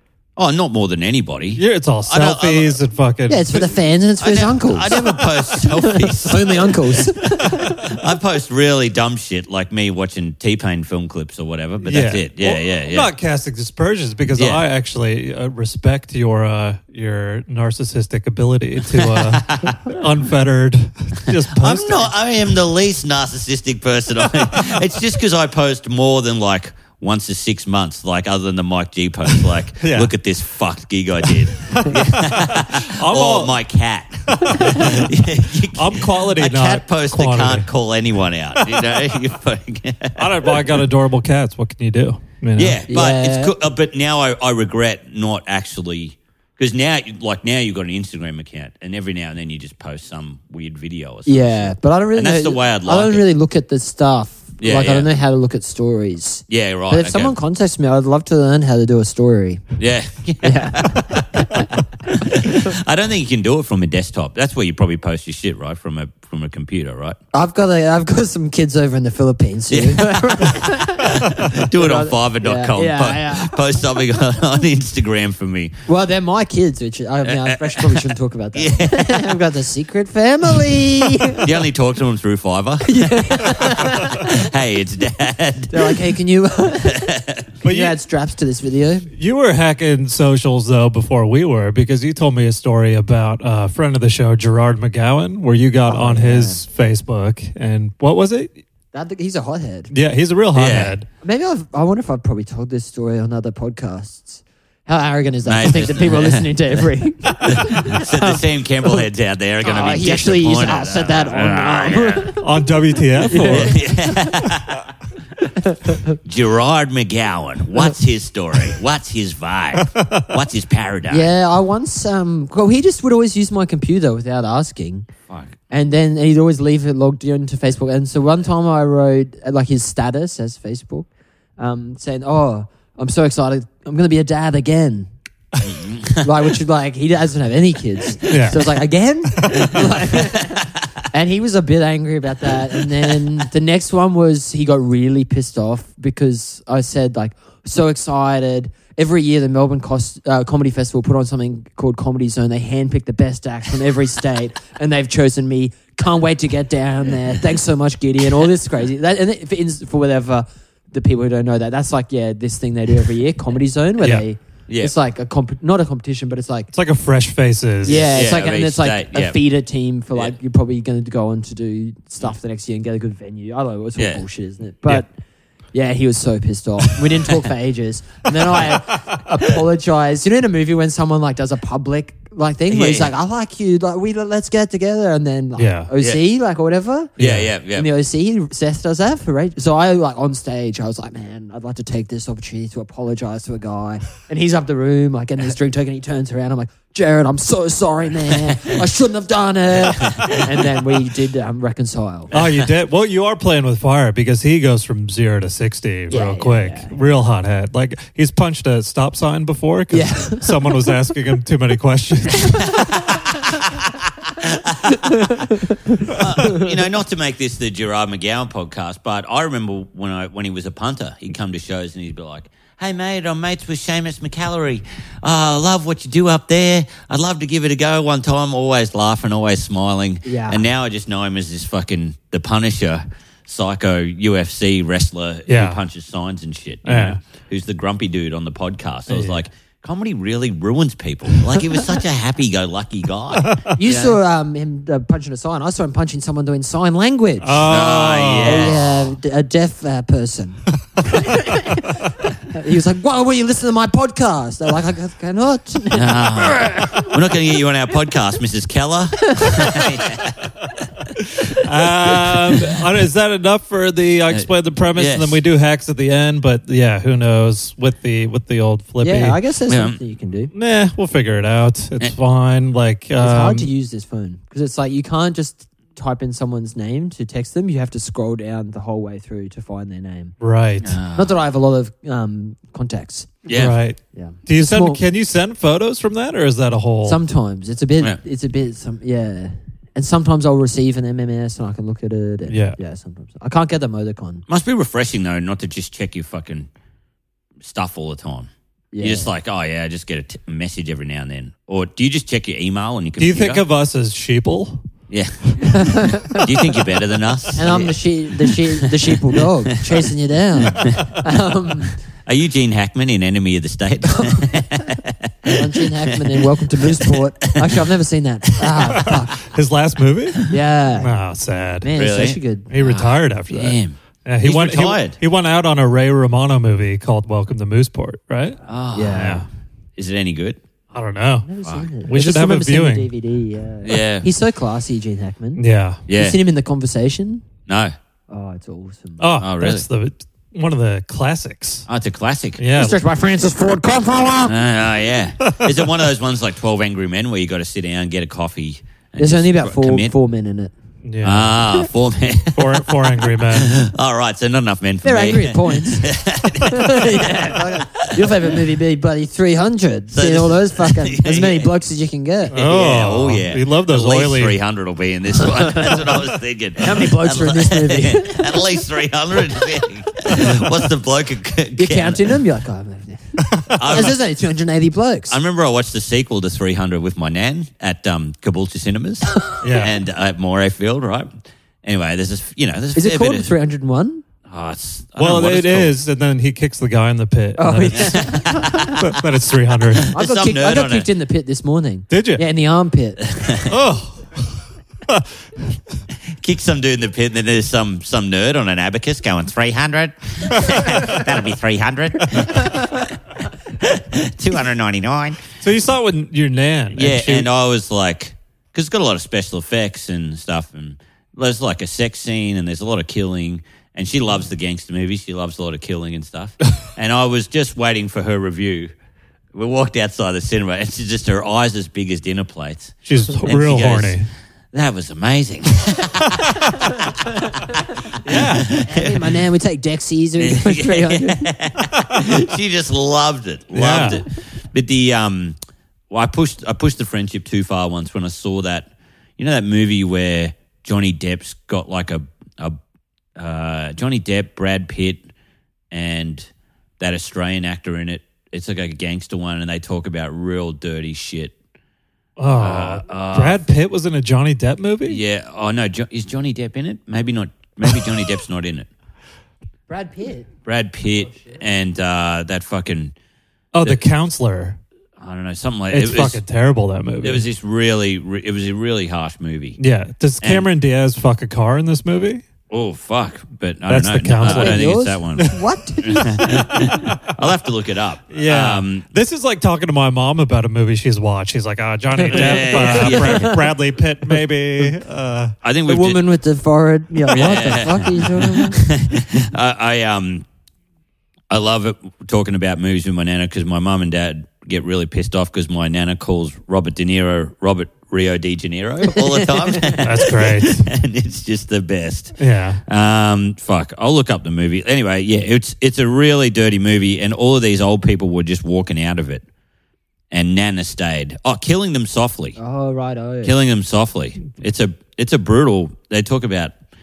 Oh, not more than anybody. You're, it's all I don't- I don't- selfies and fucking. yeah, it's for the fans and it's for I his nev- uncles. I never post selfies. Only uncles. I post really dumb shit like me watching T Pain film clips or whatever, but that's it. Yeah, Well, yeah, I'm yeah. Not casting dispersions because Yeah. I actually uh, respect your uh, your narcissistic ability to uh, unfettered just I'm post. it. not. I am the least narcissistic person. I it's just because I post more than like once a six months, like other than the Mike G post, like Yeah. look at this fucked gig I did, I'm, or all, my cat. You ca- I'm quality. a not cat poster quantity. can't call anyone out. You know, You fucking- I don't. I got adorable cats. What can you do? You know? yeah, but Yeah. it's cool. Uh, but now I, I regret not actually because now like now you've got an Instagram account, and every now and then you just post some weird video or something. yeah, but I don't really. And that's know, the way I'd I like don't it. really look at the stuff. Yeah, like I don't yeah. know how to look at stories. yeah, right. But if okay. someone contacts me, I'd love to learn how to do a story. Yeah. I don't think you can do it from a desktop. That's where you probably post your shit, right? From a from a computer, right? I've got a, I've got some kids over in the Philippines. Who, Do it on fiverr.com. Yeah, Po- yeah. Post something on, on Instagram for me. Well, they're my kids, which I, mean, Uh, I probably shouldn't talk about that. I've got the secret family. You only talk to them through Fiverr. hey, it's dad. they're like, hey, can you, can But you you, add straps to this video? you were hacking socials though before we were because you told me a story about a friend of the show, Gerard McGowan, where you got Oh, on his Facebook and what was it? I think he's a hothead. Yeah, he's a real hothead. Maybe I've, I wonder if I've probably told this story on other podcasts. How arrogant is that? I Mate, think that just- people are listening to every. So the Sam Campbell heads out there are going to Oh, be he actually used disappointed. us at that. Ah, on, On um, WTF? Or, Gerard McGowan. What's his story? What's his vibe? What's his paradigm? yeah, I once. Um, well, he just would always use my computer without asking. Fuck. And then he'd always leave it logged into Facebook. And so one time I wrote uh, like his status as Facebook, um, saying, "Oh, I'm so excited! I'm going to be a dad again." like, which is like he doesn't have any kids, Yeah. so it's like again. Like- and he was a bit angry about that. And then the next one was he got really pissed off because I said like so excited. Every year, the Melbourne Cos uh, Comedy Festival put on something called Comedy Zone. They handpick the best acts from every state, and they've chosen me. Can't wait to get down there. Thanks so much, Gideon. All this crazy. That, and it, for, ins- for whatever the people who don't know that, that's like yeah, this thing they do every year, Comedy Zone, where Yeah. they Yeah. it's like a comp- not a competition, but it's like it's like a fresh faces. yeah, Yeah, it's like of and each it's like state, yeah. a feeder team for like Yeah. you're probably going to go on to do stuff the next year and get a good venue. I don't know, it's all Yeah. bullshit, isn't it? But yeah. he was so pissed off. We didn't talk for ages, and then I apologized. You know, in a movie when someone like does a public like thing where he's Yeah. like, "I like you, like we let's get together," and then like, Yeah. OC like or whatever. Yeah, yeah, yeah. In the OC, Seth does that for ages. So I like on stage, I was like, man, I'd like to take this opportunity to apologize to a guy. And he's up the room, like getting his drink token. He turns around. I'm like, Jared, I'm so sorry, man. I shouldn't have done it. and then we did um, reconcile. Oh, you did? Well, you are playing with fire because he goes from zero to 60 Yeah, real yeah, quick. yeah. Real hothead. Like, he's punched a stop sign before because Yeah. someone was asking him too many questions. you know, not to make this the Gerard McGowan podcast, but I remember when I when he was a punter, he'd come to shows and he'd be like, "Hey mate, I'm mates with Seamus McCallery. Oh, I love what you do up there. I'd love to give it a go one time. Always laughing, always smiling. Yeah. And now I just know him as this fucking the Punisher, psycho UFC wrestler Yeah. who punches signs and shit. you Yeah. know, who's the grumpy dude on the podcast? I was like. Comedy really ruins people. Like he was such a happy-go-lucky guy. You saw um, him uh, punching a sign. I saw him punching someone doing sign language. Oh, a, yes. uh, d- a deaf uh, person. he was like, "Why will you listen to my podcast?" They're like, "I cannot." We're not going to get you on our podcast, Mrs. Keller. um, I don't- is that enough for the? Uh, I explained the premise, and then yes. we do hacks at the end. But yeah, who knows with the with the old flippy? yeah, I guess there's Yeah. something you can do. Nah, we'll figure it out. It's fine. Like, um, It's hard to use this phone because it's like you can't just type in someone's name to text them. You have to scroll down the whole way through to find their name. right, Not that I have a lot of um, contacts. Yeah. right. Yeah. Do you It's a send? small- Can you send photos from that, or is that a whole? Sometimes it's a bit. Yeah. It's a bit. Some yeah. And sometimes I'll receive an MMS and I can look at it. And Yeah. Yeah. Sometimes I can't get the emoticon. Must be refreshing, though, not to just check your fucking stuff all the time. Yeah. You're just like, oh, yeah, I just get a t- message every now and then. Or do you just check your email and your do you computer? think of us as sheeple? Yeah. do you think you're better than us? and I'm the sheep, the sheep, the sheeple dog chasing you down. Um, Are you Gene Hackman in Enemy of the State? Oh, I'm Gene Hackman and welcome to Mooseport. Actually, I've never seen that. Ah, fuck. His last movie? Yeah. Ah, sad. Man, Really? it's such a good. He retired after damn. that. Yeah, he He's went. he- retired. He, went out on a Ray Romano movie called Welcome to Mooseport, right? Oh, Yeah. Is it any good? I don't know. We I should just have a remember seeing the viewing. DVD, yeah. Yeah. He's so classy, Gene Hackman. Yeah. Yeah. You seen him in the conversation? No. Oh, it's awesome. Oh, Oh, really? that's the one of the classics. Oh, it's a classic. Yeah. Stretched by Francis Ford Coppola. Oh, oh, yeah. Is it one of those ones like 12 Angry Men where you got to sit down, get a coffee? and There's just only about co- four commit? four men in it. Yeah. Ah, four men. four, four angry men. All right, so not enough men for They're me. angry at points. Yeah, fucking- Your favorite movie be bloody 300. So Seeing this- all those fucking as many Yeah. blokes as you can get. Yeah, oh yeah. We love those At least oily. 300 will be in this one. That's what I was thinking. How many blokes are in this movie? At least 300. What's the bloke? You're counting them. You're like, oh, man. there's only 280 blokes. I remember I watched the sequel to 300 with my nan at um, Caboolture Cinemas Yeah. and at Moray Field, right? Anyway, there's this, you know, there's a Is it fair called bit of, 301? Oh, it's, I don't know Well, what it it's called. is, and then he kicks the guy in the pit. Oh, and then, yeah. it's, then it's 300. I There's got, some kicked, I nerd got on kicked it. in the pit this morning. Did you? Yeah, in the armpit. Oh, Kick some dude in the pit, and then there's some some nerd on an abacus going 300. That'll be 300. 299. so you saw it with your nan. Yeah, she- and I was like, because it's got a lot of special effects and stuff, and there's like a sex scene, and there's a lot of killing. And she loves the gangster movies. She loves a lot of killing and stuff. and I was just waiting for her review. We walked outside the cinema, and she's just her eyes as big as dinner plates. she's And she real goes, horny. That was amazing. Me and my nan, we take Dexies. We go 300. she just loved it, loved Yeah. it. But the um, well, I pushed I pushed the friendship too far once when I saw that you know that movie where Johnny Depp's got like a a uh, Johnny Depp, Brad Pitt, and that Australian actor in it. It's like a gangster one, and they talk about real dirty shit. Oh, Brad Pitt was in a Johnny Depp movie. Uh, Yeah. Oh no, jo- is Johnny Depp in it? Maybe not. Maybe Johnny Depp's not in it. Brad Pitt. Brad Pitt and uh, that fucking Oh, the counselor. I don't know something like It's it was- fucking terrible that movie. There was this really, re- it was a really harsh movie. yeah. Does Cameron Diaz fuck a car in this movie? Oh fuck! But I That's don't the know. No, I counselor. don't Wait, think yours? it's that one. What? I'll have to look it up. Yeah. Um, this is like talking to my mom about a movie she's watched. She's like, oh, Johnny Depp, Yeah, uh, yeah. Brad- Bradley Pitt, maybe. Uh, I think the we've. woman with the forehead. Yeah, what Yeah. the fuck are you talking about? di- I, I um, I love it talking about movies with my nana because my mum and dad get really pissed off because my nana calls Robert De Niro Robert Rio de Janeiro all the time, that's great. and it's just the best. Yeah. Um, fuck, I'll look up the movie. Anyway, yeah, it's it's a really dirty movie, and all of these old people were just walking out of it, and Nana stayed. Oh, killing them softly, Oh, right. Oh, killing them softly. It's a it's a brutal. They talk about